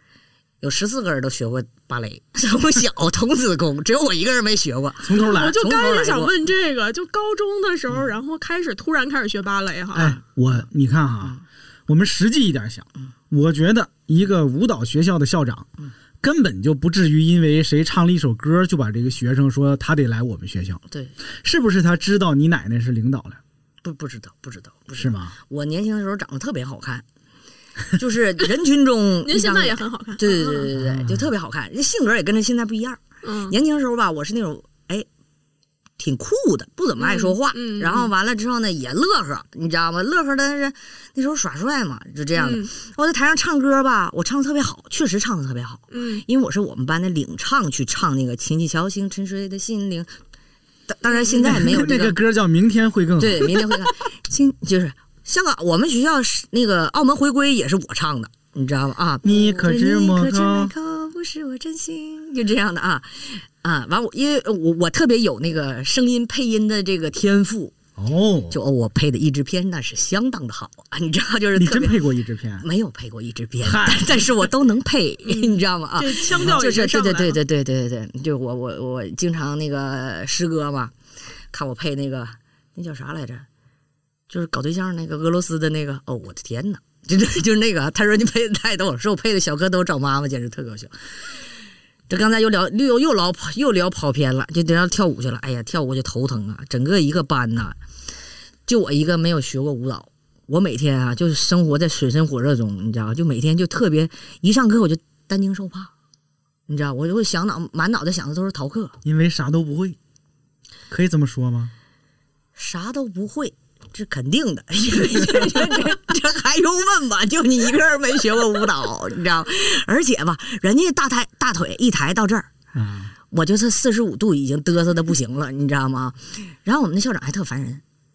有十四个人都学过芭蕾， 从小童子功，只有我一个人没学过。从头来我。就啊从头刚来才想过嗯问这个，就高中的时候，然后开始突然开始学芭蕾哈，哎，我你看哈、我们实际一点想，我觉得一个舞蹈学校的校长。根本就不至于因为谁唱了一首歌就把这个学生说他得来我们学校，对，是不是？他知道你奶奶是领导了，不不知道，不知道，不知是道。吗？我年轻的时候长得特别好看，就是人群中 您现在也一张很好嗯看，对对对对对，就特别好看，人性格也跟着现在不一样。嗯，年轻时候吧，我是那种哎，挺酷的，不怎么爱说话。嗯嗯然后完了之后呢，也乐呵，你知道吗？乐呵，但是那时候耍帅嘛，就这样的。嗯我在台上唱歌吧，我唱的特别好，确实唱的特别好，嗯因为我是我们班的领唱去唱那个《琴棋桥行，沉睡的心灵》。当当然，现在没有这那嗯个歌叫《明天会更好》。 对，明天会看。今就是香港，我们学校是那个澳门回归也是我唱的，你知道吗？啊，你可知你莫可知靠麦克不是我真心，就这样的啊啊！完我因为我我特别有那个声音配音的这个天赋， 哦，就哦我配的译制片那是相当的好啊，你知道就是你特真别配过译制片？没有配过译制片，嗨嗯但但是我都能配，你知道吗？啊，这腔调就也是对上来对对了，对对对对，对就我我我经常那个师哥嘛，看我配那个那叫啥来着，就是搞对象那个俄罗斯的那个，哦我的天呐，就是就是那个，他说你配的太逗了，说我配的小蝌蚪找妈妈简直特搞笑。这刚才又聊又又聊又聊跑偏了，就聊跳舞去了。哎呀，跳舞就头疼啊！整个一个班呐、就我一个没有学过舞蹈，我每天啊就是生活在水深火热中，你知道，就每天就特别一上课我就担惊受怕，你知道，我就会想脑满脑袋想的都是逃课，因为啥都不会，可以这么说吗？啥都不会。这肯定的， 这这这这还用问吧？就你一个人没学过舞蹈，你知道？而且吧，人家大抬大腿一抬到这儿，啊，我就是四十五度已经嘚瑟的不行了，你知道吗？然后我们那校长还特烦人，